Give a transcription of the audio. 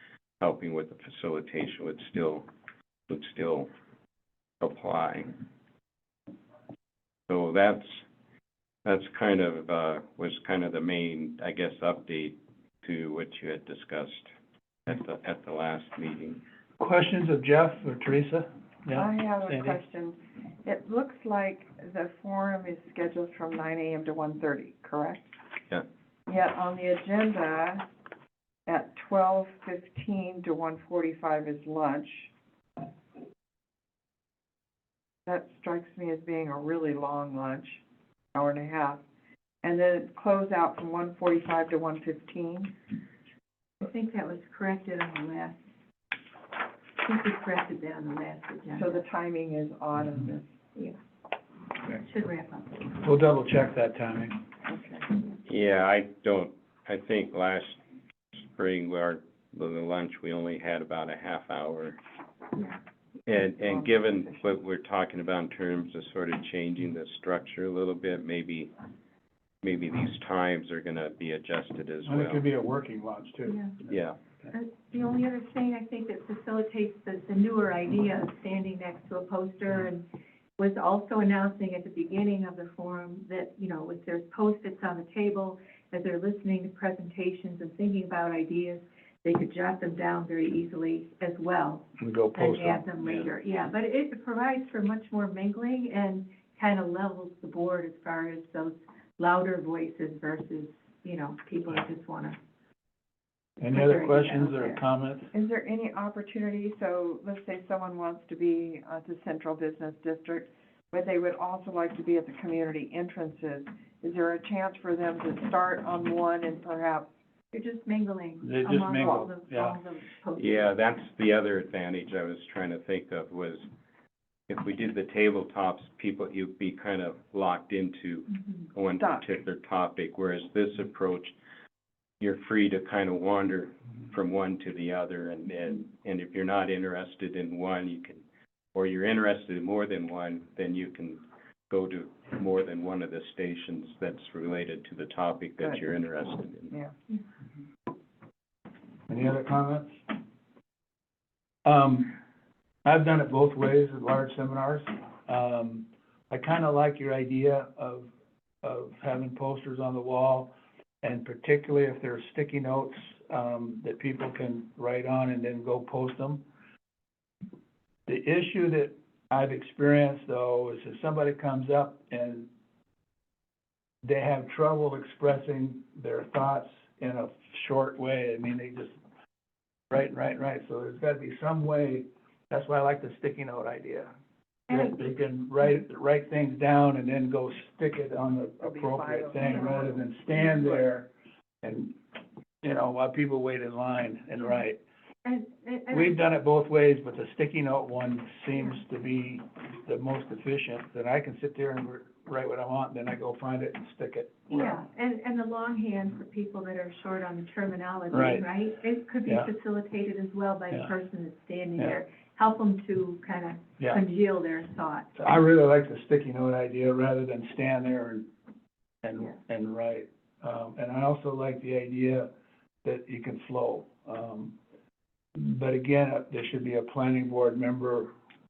helping with the facilitation would still, would still apply. So that's, that's kind of, uh, was kind of the main, I guess, update to what you had discussed at the, at the last meeting. Questions of Jeff or Teresa? Yeah, I have a Sandy? question. It looks like the forum is scheduled from nine AM to 1:30, correct? Yeah. Yet on the agenda, at twelve fifteen to one forty-five is lunch. That strikes me as being a really long lunch, hour and a half. And then close out from one forty-five to one fifteen. I think that was corrected on the last, I think we corrected that on the last So agenda. the timing is odd on this. Should wrap up. We'll double check that timing. Okay. Yeah, I don't, I think last spring, our, the lunch, we only had about a half hour. Yeah. And, and given what we're talking about in terms of sort of changing the structure a little bit, maybe, maybe these times are gonna be adjusted as And it could well. be a working lunch too. Yeah. Uh, Yeah, The only other thing I think that facilitates the, the newer idea of standing next to a poster and was also announcing at the beginning of the forum that, you know, if there's post-its on the table, as they're listening to presentations and thinking about ideas, they could jot them down very easily as well. We go and post add them. them later, yeah, but it provides for much more mingling and kind of levels the board as far as those louder voices versus, you know, people that just wanna. Any other Put your idea questions out or there. comments? Is there any opportunity, so let's say someone wants to be at the central business district, but they would also like to be at the community entrances, is there a chance for them to start on one and perhaps, You're just mingling They just among all mingle, the, yeah. all the posts. yeah, that's the other advantage I was trying to think of was if we did the tabletops, people, you'd be kind of locked into Mhm. one Stuck. particular topic, whereas this approach, you're free to kind of wander from one to the other, and, and, and if you're not interested in one, you can, or you're interested in more than one, then you can go to more than one of the stations that's related to the topic that Good. you're interested in. yeah, Any other comments? Um, I've done it both ways at large seminars. Um, I kinda like your idea of, of having posters on the wall, and particularly if there are sticky notes, um, that people can write on and then go post them. The issue that I've experienced though is if somebody comes up and they have trouble expressing their thoughts in a short way, I mean, they just write, write, write, so there's gotta be some way, that's why I like the sticky note idea. They And they can write, write things down and then go stick it on the There'll be five appropriate of them. thing, rather than stand there and, you know, while people wait in line and write. and- and- and- We've done it both ways, but the sticky note one seems to be the most efficient, that I can sit there and write what I want, then I go find it and stick it. Yeah, and, and the longhand for people that are short on the terminology, Right. right? It could be Yeah. facilitated as well by the Yeah. person that's standing Yeah. there, help them to kind of Yeah, congeal their thoughts. So I really like the sticky note idea, rather than stand there and, and, Yeah. and write. Um, and I also like the idea that you can flow. Um, but again, uh, there should be a planning board member,